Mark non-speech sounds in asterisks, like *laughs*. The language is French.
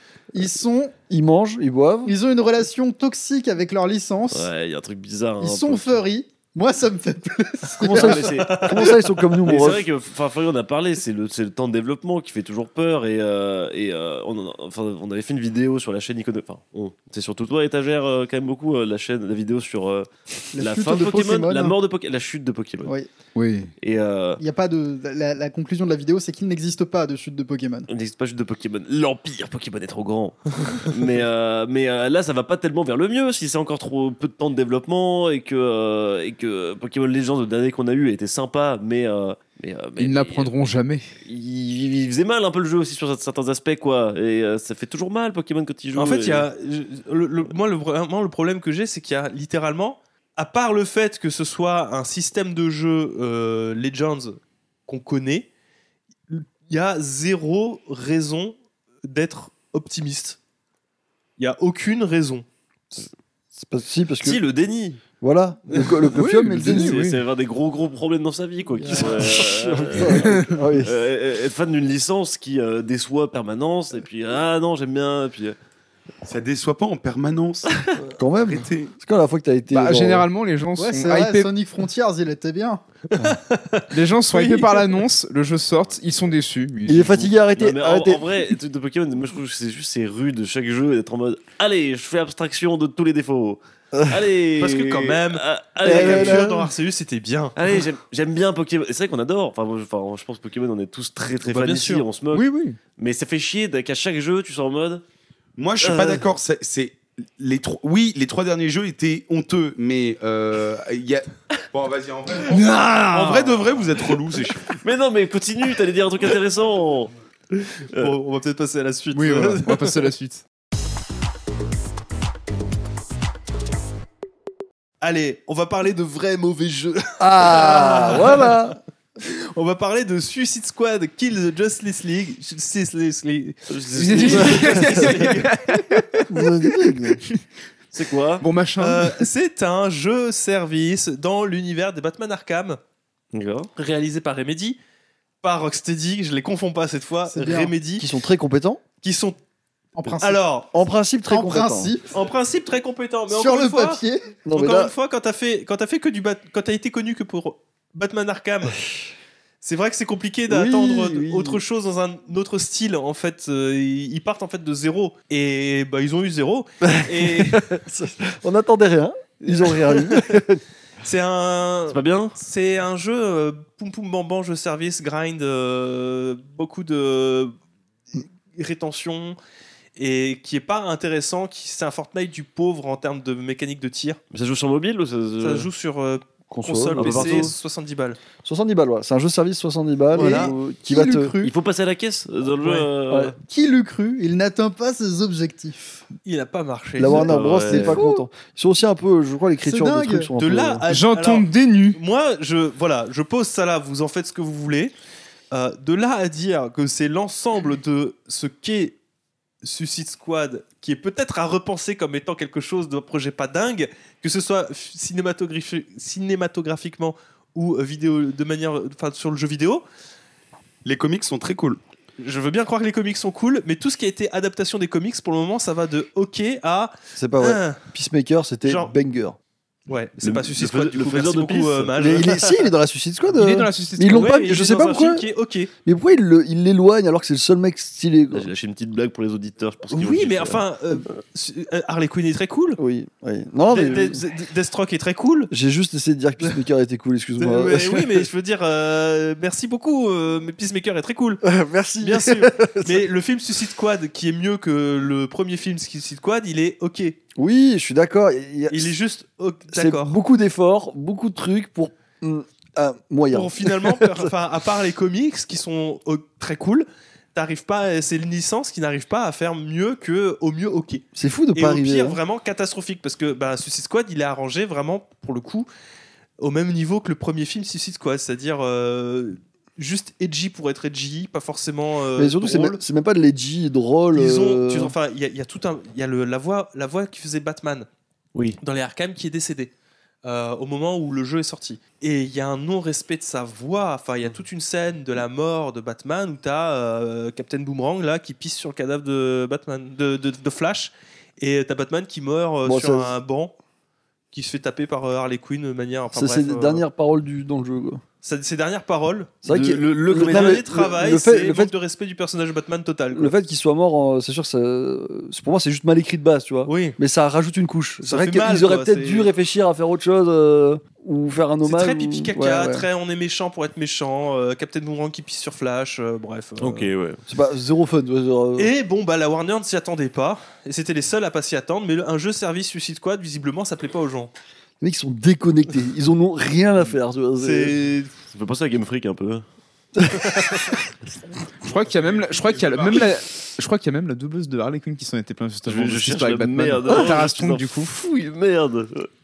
Ils, sont, Ils mangent, ils boivent. ils ont une relation toxique avec leur licence. Ouais, il y a un truc bizarre. Ils hein, sont pour- furry. Moi, ça me fait Comment Non, ça, mais ils- *laughs* c'est- comment ça, ils sont comme nous, Mais mon c'est ref vrai que, enfin, Florian en a parlé, c'est le, c'est le temps de développement qui fait toujours peur. Et, euh, et, euh, on, en a- enfin, on avait fait une vidéo sur la chaîne Icono. Enfin, on- c'est surtout toi, étagère, euh, quand même beaucoup, euh, la chaîne, la vidéo sur euh, La la, chute fin de, de Pokémon, Pokémon. hein. la mort de Pokémon, la chute de Pokémon. Oui. Oui. Et euh, Il y a pas de la, la conclusion de la vidéo, c'est qu'il n'existe pas de chute de Pokémon. on n'existe pas chute de Pokémon. L'empire Pokémon est trop grand. *laughs* mais euh, mais euh, là, ça va pas tellement vers le mieux si c'est encore trop peu de temps de développement et que, euh, et que Pokémon Legends, le dernier qu'on a eu, était sympa, mais. euh, mais, euh, mais- euh, Ils ne l'apprendront jamais. il, il faisait mal un peu le jeu aussi sur certains aspects quoi et euh, ça fait toujours mal Pokémon quand il joue En fait, et- il y a, je- le- le- moi, le, vraiment, le problème que j'ai, c'est qu'il y a littéralement, à part le fait que ce soit un système de jeu euh, Legends qu'on connaît, il y a zéro raison d'être optimiste. Il y a aucune raison. C'est pas- Si, parce que. si le déni Voilà. Le, co- le copium et le le c'est déni, déni. oui. c'est avoir des gros gros problèmes dans sa vie quoi qui *laughs* sont, euh, *laughs* Ah oui. euh, être fan d'une licence qui euh, déçoit permanence et puis ah non j'aime bien et puis euh, Ça déçoit pas en permanence. Quand même. Arrêtez. C'est quand la fois que t'as été. Bah, genre, généralement, les gens Ouais, sont c'est vrai, hypés. Sonic Frontiers, il était bien. Les gens sont Oui. hypés par l'annonce, le jeu sort, ils sont déçus. mais Il est fatigué, non, arrêtez. mais en- arrêtez. en, vrai les trucs de Pokémon moi je trouve que c'est juste c'est rude de chaque jeu et d'être en mode allez je fais abstraction de tous les défauts allez Parce que quand même, Ah, Eh, La allez, là, là. capture dans Arceus, c'était bien. Allez, j'aime- j'aime bien Pokémon. C'est vrai qu'on adore. Enfin, moi, je- enfin, je pense que Pokémon, on est tous très très Bah, fans bien ici, sûr. on se moque. Oui, oui. Mais ça fait chier d'a- qu'à chaque jeu, tu sois en mode. Moi, je suis Euh. pas d'accord. C'est- C'est les trois. Oui, les trois derniers jeux étaient honteux, mais euh, il y a. Bon, vas-y. En vrai, en vrai de vrai, vous êtes relou. C'est chiant. Mais non, mais continue, t'allais dire un truc intéressant. Euh. Bon, on va peut-être passer à la suite. Oui, voilà. on va passer à la suite. *laughs* Allez, on va parler de vrais mauvais jeux. *laughs* Ah, voilà. On va parler de Suicide Squad Kill the Justice League. Justice League. Vous êtes dingue. C'est quoi bon machin. Euh, c'est un jeu service dans l'univers des Batman Arkham, D'accord. réalisé par Remedy, par Rocksteady, je les confonds pas cette fois, C'est bien. Qui Ah, Remedy, sont très compétents. qui sont En principe. alors En principe, très en compétents. principe, en principe très compétents, Ah, mais sur encore le une fois, papier, Non, mais encore là, une fois, quand t'as fait, quand t'as fait que du Bat- quand t'as été connu que pour Batman *laughs* Arkham, c'est vrai que c'est compliqué d'attendre Oui, oui. autre chose dans un autre style. En fait, Euh, ils ils partent en fait de zéro et bah ils ont eu *laughs* zéro. et on attendait rien. Ils ont rien eu. c'est un, C'est pas bien C'est un jeu euh, poum poum bamban, jeu service, grind, euh, beaucoup de rétention et qui est pas intéressant. Qui c'est un Fortnite du pauvre en termes de mécanique de tir. Mais Ça joue sur mobile ou ça, Ça se joue sur euh, console, un peu PC, partout. 70 balles. 70 balles, voilà. C'est un jeu service 70 balles Voilà. euh, qui qui va l'eût te. cru Il faut passer à la caisse euh, dans le jeu. Ouais. euh, Ouais. Qui l'eût cru Il n'atteint pas ses objectifs. Il a pas marché. La Warner Ah Bros. ouais. n'est pas Fou. content. Ils sont aussi un peu, je crois, l'écriture C'est des dingue. trucs sont un De peu- là, à, J'en alors, tombe des nues. Moi, je voilà, je pose ça là. Vous en faites ce que vous voulez. Euh, de là à dire que c'est l'ensemble de ce qu'est Suicide Squad, qui est peut-être à repenser comme étant quelque chose d'un projet pas dingue, que ce soit f- cinématographi- cinématographiquement ou euh, vidéo de manière, enfin sur le jeu vidéo. Les comics sont très cool. Je veux bien croire que les comics sont cool, mais tout ce qui a été adaptation des comics, pour le moment, ça va de OK à C'est pas vrai. Hein. Peacemaker, c'était Genre- banger. ouais, c'est Le- pas Suicide le Squad fais- du le coup. faiseur Merci de beaucoup, pisse. euh, Maj. Mais il est, si, il est dans la Suicide Squad. Il est euh. dans la société. mais ils l'ont Ouais, pas. mais il je est sais dans pas un pourquoi. film qui est OK. Mais pourquoi il le- il l'éloigne alors que c'est le seul mec stylé quoi. J'ai lâché une petite blague pour les auditeurs. Je pense qu'ils vont Oui, mais kiffer. enfin, euh, su- euh, Harley Quinn est très cool. Oui, oui. Non, De- mais De- De- Deathstroke est très cool. Euh, j'ai juste essayé de dire que Peacemaker était cool, excuse-moi. Mais oui, *laughs* mais je veux dire, euh, merci beaucoup. euh, mais Peacemaker est très cool, Merci. bien sûr. mais le film Suicide Squad, qui est mieux que le premier film Suicide Squad, il est ok. *laughs* Oui, je suis d'accord. Il y a- Il est juste ok, C'est d'accord. beaucoup d'efforts, beaucoup de trucs pour mm, un moyen. Pour finalement, *laughs* per- enfin, à part les comics qui sont euh, très cool, t'arrives pas. C'est une licence qui n'arrive pas à faire mieux que au mieux ok. C'est fou de Et pas au arriver. pire, hein. vraiment catastrophique parce que bah, Suicide Squad, il est arrangé vraiment pour le coup au même niveau que le premier film Suicide Squad, c'est-à-dire euh, juste edgy pour être edgy, pas forcément. euh, Mais surtout, c'est drôle. même, c'est même pas de l'edgy drôle. Ils ont, euh, tu- enfin, il y, a- il y a tout un, il y a le, la voix, la voix qui faisait Batman. Oui. Dans les Arkham, qui est décédé euh, au moment où le jeu est sorti. Et il y a un non-respect de sa voix. Enfin, il y a toute une scène de la mort de Batman où t'as euh, Captain Boomerang là qui pisse sur le cadavre de Batman, de, de- de Flash, et t'as Batman qui meurt euh, Bon, sur ça- un banc, qui se fait taper par euh, Harley Quinn de manière. Enfin, ça, bref, c'est les euh, dernières paroles du, dans le jeu. quoi. ça- Ses dernières paroles. C'est vrai de- que le, le- dernier non, mais le- travail, le fait- c'est le manque fait- de respect du personnage de Batman total. quoi. Le fait qu'il soit mort, en- c'est sûr, ça- c'est- pour moi, c'est juste mal écrit de base, tu vois. Oui. Mais ça rajoute une couche. Ça C'est vrai fait qu'ils mal, auraient quoi, peut-être c'est- dû réfléchir à faire autre chose euh, ou faire un C'est hommage. très ou- pipi caca, ouais, ouais. très on est méchant pour être méchant, euh, Captain Boomerang qui pisse sur Flash, euh, bref. euh. Ok, ouais. C'est pas zéro fun. tu vois, genre, euh, Et bon, bah la Warner ne s'y attendait pas, et c'était les seuls à pas s'y attendre, mais le- un jeu service Suicide Squad, visiblement, ça plaît pas aux gens. Les mecs ils sont déconnectés. Ils en ont rien à faire. tu vois, c'est- C'est. Ça fait penser à Game Freak un peu. hein. Je crois qu'il y a même, la, je crois qu'il y a la- même la, je crois qu'il y a même la doubleuse de Harley Quinn qui s'en était plaint juste avant. Je- je de cherche pas avec la Batman. merde. hein, Ah, Je Tara suis Strong, un du coup. Fouille, merde